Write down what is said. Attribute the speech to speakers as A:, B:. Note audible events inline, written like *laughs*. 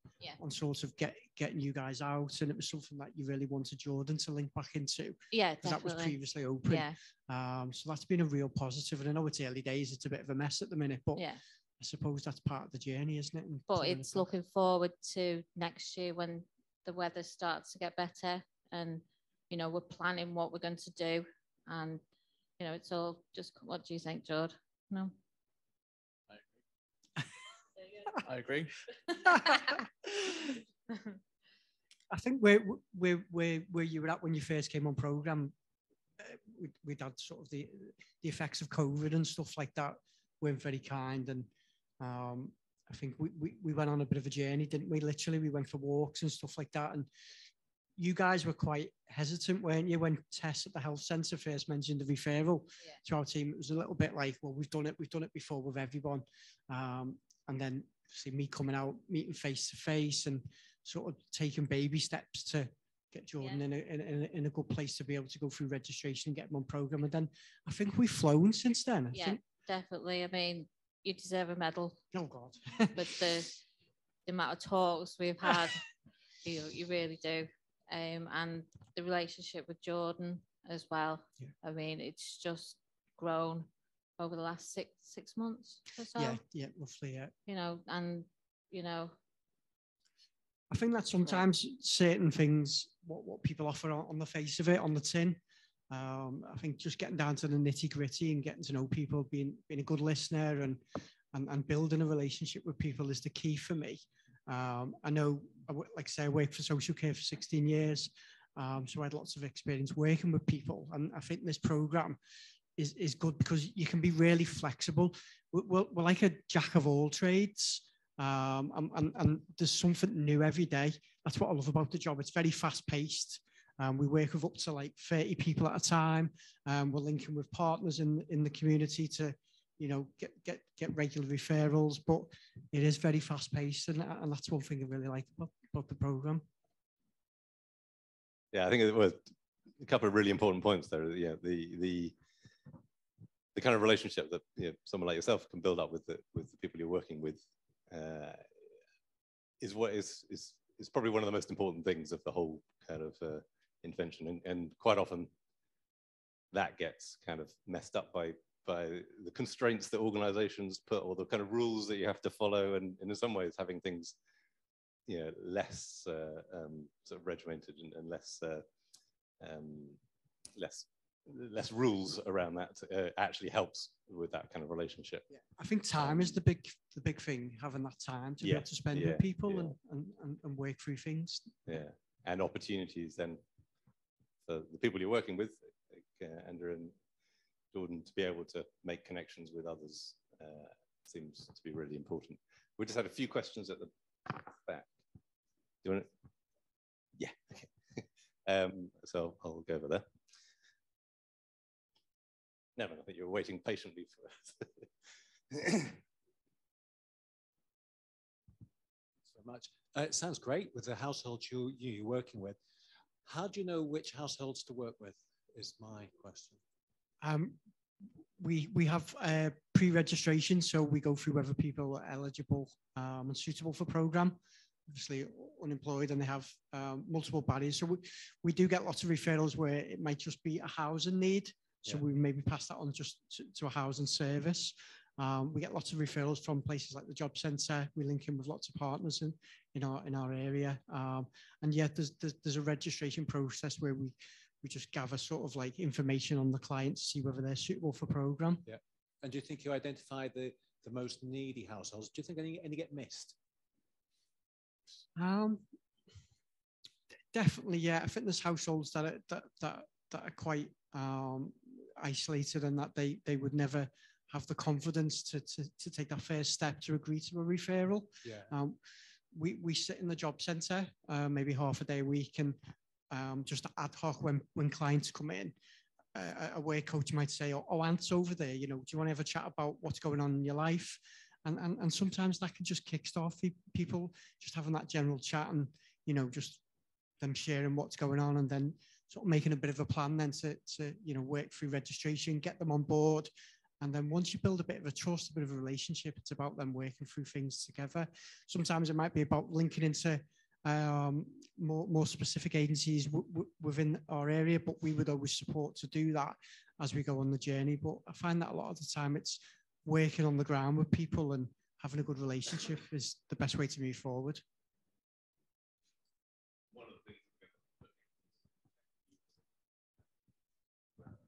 A: Yeah.
B: on sort of get getting you guys out, and it was something that you really wanted Jordan to link back into
A: Yeah,
B: because that was previously open.
A: Yeah,
B: Um, so that's been a real positive. and I know it's early days; it's a bit of a mess at the minute, but
A: yeah.
B: I suppose that's part of the journey, isn't it? And
A: But it's looking forward to next year when the weather starts to get better and, you know, we're planning what we're going to do. And, you know, it's all just, what do you think, George? No? *laughs*
C: I agree.
B: I think where where where where you were at when you first came on program, uh, we we'd had sort of the the effects of COVID and stuff like that weren't very kind, and um, I think we, we we went on a bit of a journey, didn't we? Literally, we went for walks and stuff like that, and you guys were quite hesitant, weren't you, when Tess at the health centre first mentioned the referral
A: Yeah.
B: to our team? It was a little bit like, well, we've done it, we've done it before with everyone, um, and then see me coming out, meeting face to face, and sort of taking baby steps to get Jordan in, a, in, a, in a good place to be able to go through registration and get him on program. And then I think we've flown since then. I
A: Yeah,
B: think,
A: definitely. I mean, you deserve a medal
B: oh God. *laughs*
A: with the, the amount of talks we've had. *laughs* you, you really do. Um, and the relationship with Jordan as well.
B: Yeah.
A: I mean, it's just grown over the last six six months or so.
B: yeah, yeah, roughly, yeah.
A: You know, and you know,
B: I think that sometimes certain things, what, what people offer on, on the face of it, on the tin, um, I think just getting down to the nitty gritty and getting to know people, being being a good listener and and, and building a relationship with people is the key for me. Um, I know, like I say, I worked for social care for 16 years, um, so I had lots of experience working with people, and I think this program is is good because you can be really flexible. We're, we're, like a jack of all trades um, and, and, and there's something new every day. That's what I love about the job. It's very fast paced. Um, we work with up to like 30 people at a time. Um, we're linking with partners in, in the community to, you know, get, get, get regular referrals, but it is very fast paced. And, and that's one thing I really like about, about the program.
D: Yeah, I think it was a couple of really important points there. Yeah, the the the kind of relationship that you know, someone like yourself can build up with the with the people you're working with uh, is what is is is probably one of the most important things of the whole kind of uh, intervention, and, and quite often that gets kind of messed up by by the constraints that organizations put or the kind of rules that you have to follow and, and in some ways having things you know less uh, um, sort of regimented and, and less uh, um, less less rules around that uh, actually helps with that kind of relationship.
B: Yeah. I think time is the big the big thing, having that time to be able to spend
D: yeah,
B: with people
D: yeah.
B: and, and, and, and work through things.
D: Yeah, and opportunities then for the people you're working with, like, uh, Andrew and Jordan, to be able to make connections with others uh, seems to be really important. We just had a few questions at the back. Do you want to? Yeah. Okay. *laughs* um, so I'll go over there. Nevin, I think you were waiting patiently for
E: so much. Uh, it sounds great with the households you, you, you're working with. How do you know which households to work with? Is my question.
B: Um, we we have uh, pre-registration, so we go through whether people are eligible um, and suitable for program. Obviously, unemployed and they have um, multiple barriers. So we, we do get lots of referrals where it might just be a housing need. So
E: Yeah.
B: we maybe pass that on just to, to a housing service. Um, we get lots of referrals from places like the job centre. We link in with lots of partners in, in our in our area. Um, and yet there's, there's there's a registration process where we we just gather sort of like information on the client to see whether they're suitable for program. Yeah.
E: And do you think you identify the, the most needy households? Do you think any, any get missed?
B: Um, definitely, yeah. I think there's households that are, that that that are quite um, isolated and that they they would never have the confidence to, to to take that first step to agree to a referral.
E: Yeah.
B: Um, we we sit in the job centre uh, maybe half a day a week and um, just ad hoc when when clients come in. Uh, a way coach might say, "Oh, oh, Ant's over there. You know, do you want to have a chat about what's going on in your life?" And and, and sometimes that can just kickstart pe- people just having that general chat and you know just them sharing what's going on and then sort of making a bit of a plan then to to you know work through registration, get them on board, And then once you build a bit of a trust, a bit of a relationship, it's about them working through things together. Sometimes it might be about linking into um, more, more specific agencies within our area, but we would always support to do that as we go on the journey. But I find that a lot of the time it's working on the ground with people and having a good relationship is the best way to move forward.